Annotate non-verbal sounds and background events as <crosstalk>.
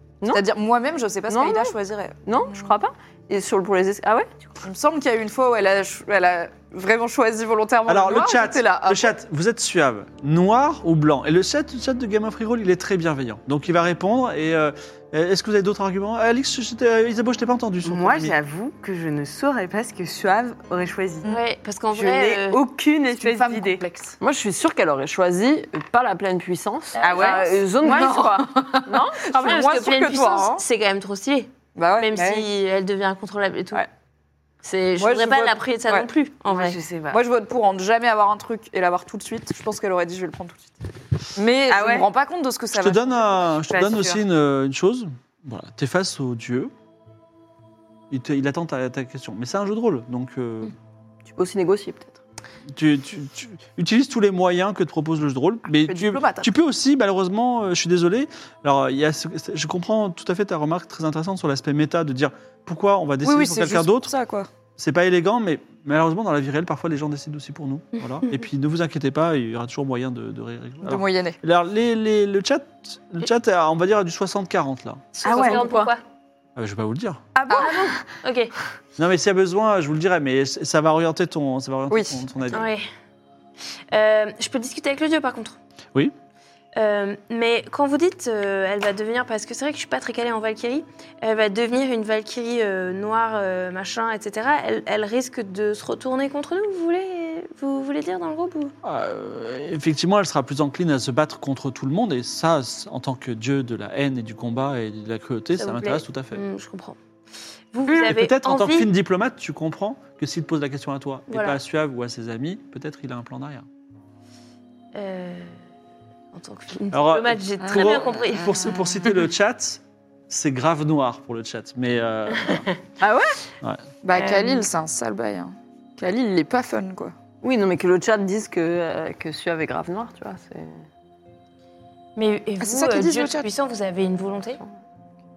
Non. C'est-à-dire, moi-même, je sais pas ce Non, qu'Aïda choisirait. Non, je crois pas. Et sur le pour les esclaves. Ah ouais. Il me semble qu'il y a eu une fois où elle a, cho- elle a vraiment choisi volontairement Alors, le le noir. chat, j'étais là. ah, le chat, vous êtes suave, noir ou blanc Et le chat, le chat de Game of Reroll, il est très bienveillant. Donc il va répondre. Et euh, est-ce que vous avez d'autres arguments Alex, je t'ai- euh, Isabeau, je t'ai pas entendu. sur ton Moi, ami. j'avoue que je ne saurais pas ce que Suave aurait choisi. Mm. Ouais, parce qu'en Je vrai. n'ai euh, aucune c'est une espèce femme d'idée. complexe. Moi je suis sûre qu'elle aurait choisi euh, pas la pleine puissance. Ah ouais Enfin, euh, zone Moi, grise non. quoi. non. Ah, ouais, mais parce moins que sûr pleine que toi. puissance, hein. c'est quand même trop stylé. Bah ouais. même bah ouais. si elle devient incontrôlable et tout. Ouais. C'est, je Moi, voudrais je pas vote- la priver de ça ouais. non plus, en Moi, vrai. je sais pas. Moi, je vote pour en ne jamais avoir un truc et l'avoir tout de suite. Je pense qu'elle aurait dit je vais le prendre tout de suite. Mais Ah je ouais me rends pas compte de ce que ça Je te va. donne, un- je suis te pas donne sûre. aussi une, euh, une chose. Voilà, t'es face au dieu. Il, te- il attend ta, ta question. Mais c'est un jeu de rôle, donc euh, Mm. Tu peux aussi négocier peut-être. tu, tu- tu utilises tous les moyens que te propose le jeu de rôle, mais le tu, diplomate. tu peux aussi, malheureusement, euh, je suis désolé. Alors, il y a ce- je comprends tout à fait ta remarque très intéressante sur l'aspect méta de dire pourquoi on va décider pour c'est quelqu'un juste pour d'autre. Ça, quoi. C'est pas élégant, mais malheureusement, dans la vie réelle, parfois les gens décident aussi pour nous. <laughs> Voilà. Et puis, ne vous inquiétez pas, il y aura toujours moyen de. de ré- de Alors, moyenner. alors, les- les- le chat, le chat, a, on va dire, a du 60-40 là. Ah ouais, pourquoi Ah, je vais pas vous le dire. Ok. Non, mais s'il y a besoin, je vous le dirai, mais c- ça va orienter ton, ça va orienter Oui. ton, ton avis. Ouais. Euh, je peux discuter avec le dieu par contre. Oui. Euh, mais quand vous dites euh, elle va devenir, parce que c'est vrai que je suis pas très calée en Valkyrie, elle va devenir une Valkyrie euh, noire, euh, machin, etc. Elle, elle risque de se retourner contre nous, vous voulez, vous voulez dire dans le groupe ou... Euh, effectivement, elle sera plus encline à se battre contre tout le monde, et ça, c- en tant que dieu de la haine et du combat et de la cruauté, Ça ça, vous m'intéresse tout à fait. Hmm, Je comprends. Vous, vous Et avez peut-être, en tant que envie. fine diplomate, tu comprends que s'il te pose la question à toi et Voilà. pas à Suave ou à ses amis, peut-être il a un plan derrière. euh, en tant que fine Alors, diplomate, j'ai pour- très bien compris. Pour, ce- pour citer le chat, c'est grave noir pour le chat, mais <laughs> euh, Bah, Euh, Khalil, c'est un sale bail. hein. Khalil, il est pas fun, quoi. Oui, non, mais que le chat dise que, euh, que Suave est grave noir, tu vois. c'est- Mais et vous, Ah, c'est ça qu'ils euh, disent, Dieu le chat. puissant, vous avez une volonté